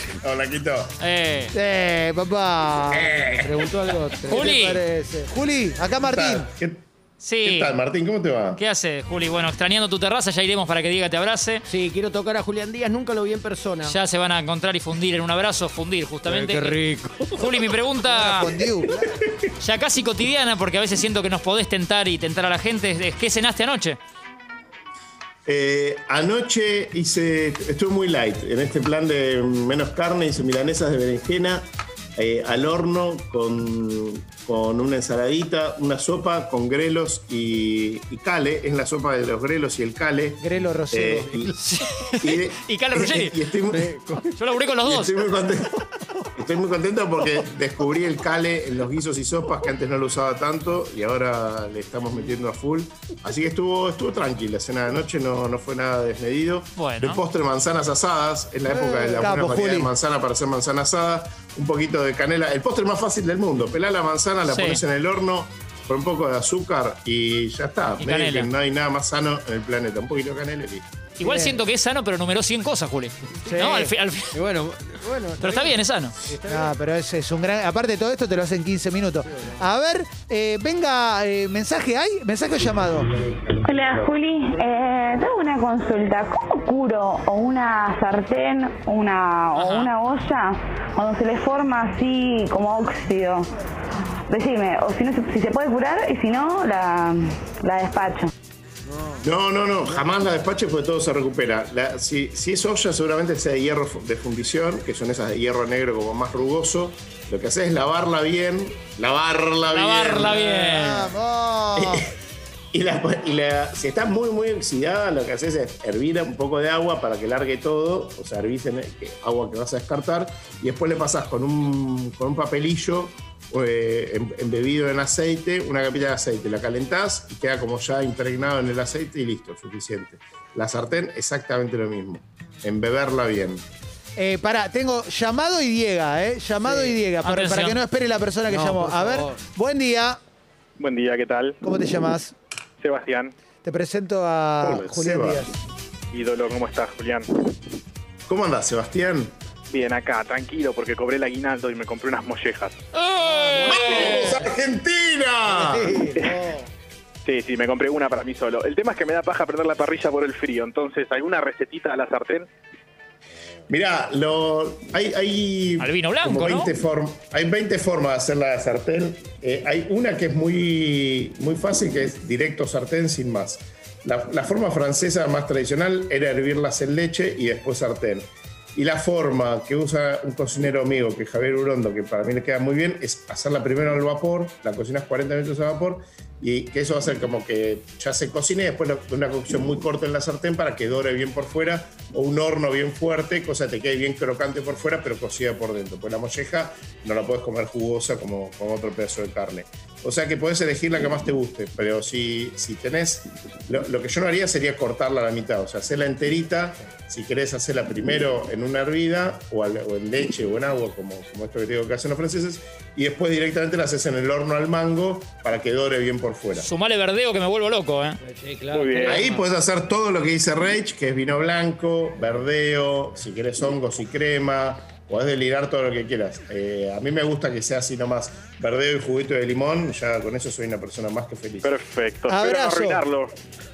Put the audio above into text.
Hola, Quito. Eh, Eh, papá. Eh. Preguntó algo. Juli. ¿Qué te parece? Juli, acá ¿Qué Martín. tal? ¿Qué, qué sí. tal, Martín? ¿Cómo te va? ¿Qué hace, Juli? Bueno, extrañando tu terraza, ya iremos para que diga te abrace. Sí, quiero tocar a Julián Díaz, nunca lo vi en persona. Ya se van a encontrar y fundir en un abrazo, fundir justamente. Qué rico. Juli, mi pregunta Con Diu. ya casi cotidiana, porque a veces siento que nos podés tentar y tentar a la gente, es ¿qué cenaste anoche? Eh, anoche hice, estuve muy light en este plan de menos carne, hice milanesas de berenjena eh, al horno con, con una ensaladita, una sopa con grelos y, y cale. Es la sopa de los grelos y el cale. Grelo Rosero. Eh, y, y- Y Carlos Ruggeri. y estoy, muy- Yo laburé con los y dos. estoy muy contento. Estoy muy contento porque descubrí el cale en los guisos y sopas que antes no lo usaba tanto y ahora le estamos metiendo a full. Así que estuvo, estuvo tranquila. La cena de anoche no, no fue nada desmedido. Bueno. De postre, manzanas asadas. Es la época de la buena capo, variedad de Juli. manzana para hacer manzana asada. Un poquito de canela. El postre más fácil del mundo. Pelá la manzana, la Sí. pones en el horno con un poco de azúcar y ya está. Y Medio que canela. no hay nada más sano en el planeta. Un poquito de canela y listo. Igual Bien. siento que es sano, pero numeró 100 cosas, Juli. Sí. No, al fi- al fi- Y bueno, bueno. Pero está bien, es sano. Ah, pero ese es un gran. Aparte de todo esto, te lo hacen 15 minutos. A ver, eh, venga, eh, mensaje hay, mensaje o llamado. Hola Juli, eh, tengo una consulta. ¿Cómo curo o una sartén una, Ajá. o una olla cuando se le forma así como óxido? Decime, o si, no, se- si se puede curar y si no, la, la despacho. No, no, no, jamás la despache porque todo se recupera. La- si, si es olla, seguramente sea de hierro fu- de fundición, que son esas de hierro negro como más rugoso. Lo que haces es lavarla bien, lavarla bien. Lavarla bien. Vamos. Y, la, y la- si está muy, muy oxidada, lo que haces es hervir un poco de agua para que largue todo, o sea, hervís en el- que- agua que vas a descartar, y después le pasás con un, con un papelillo eh, em- embebido en aceite, una capita de aceite, la calentás y queda como ya impregnado en el aceite y listo, suficiente. La sartén, exactamente lo mismo, embeberla bien. Eh, pará, tengo llamado y Diega, ¿eh? Llamado y Diega, para, Atención. para que no espere la persona que No, llamó. por A ver, favor. buen día, Buen día, ¿qué tal? ¿cómo te llamas? Sebastián, Te presento a Hola, Julián Seba. Díaz. ídolo, ¿cómo estás, Julián? ¿Cómo andás, Sebastián? Bien, acá, tranquilo, porque cobré el aguinaldo y me compré unas mollejas. ¡Vamos, Argentina! Sí, sí, me compré una para mí solo. El tema es que me da paja perder la parrilla por el frío, entonces, ¿alguna recetita a la sartén? Mirá, lo, hay, hay Al vino blanco, como ¿no? 20 form- hay 20 formas de hacer la sartén. Eh, hay una que es muy, muy fácil, que es directo sartén sin más. La, la forma francesa más tradicional era hervirlas en leche y después sartén. Y la forma que usa un cocinero amigo, que es Javier Urondo, que para mí le queda muy bien, es hacerla primero al vapor, la cocinas 40 minutos al vapor, y que eso va a hacer como que ya se cocine, y después lo- una cocción muy corta en la sartén para que dore bien por fuera, o un horno bien fuerte, cosa que te quede bien crocante por fuera, pero cocida por dentro. Pues la molleja no la puedes comer jugosa como, como otro pedazo de carne. O sea que puedes elegir la que más te guste, pero si, si tenés. Lo, lo que yo no haría sería cortarla a la mitad, o sea, hacerla enterita. Si querés hacerla primero en una hervida o, al- o en leche o en agua, como, como esto que te digo que hacen los franceses, y después directamente la haces en el horno al mango para que dore bien por fuera. Sumale verdeo que me vuelvo loco, ¿eh? Muy bien. Ahí puedes hacer todo lo que dice Rage, que es vino blanco, verdeo, si querés hongos y crema, podés delirar todo lo que quieras. Eh, a mí me gusta que sea así nomás, verdeo y juguito de limón, ya con eso soy una persona más que feliz. Perfecto, espero no Abrazo. arruinarlo.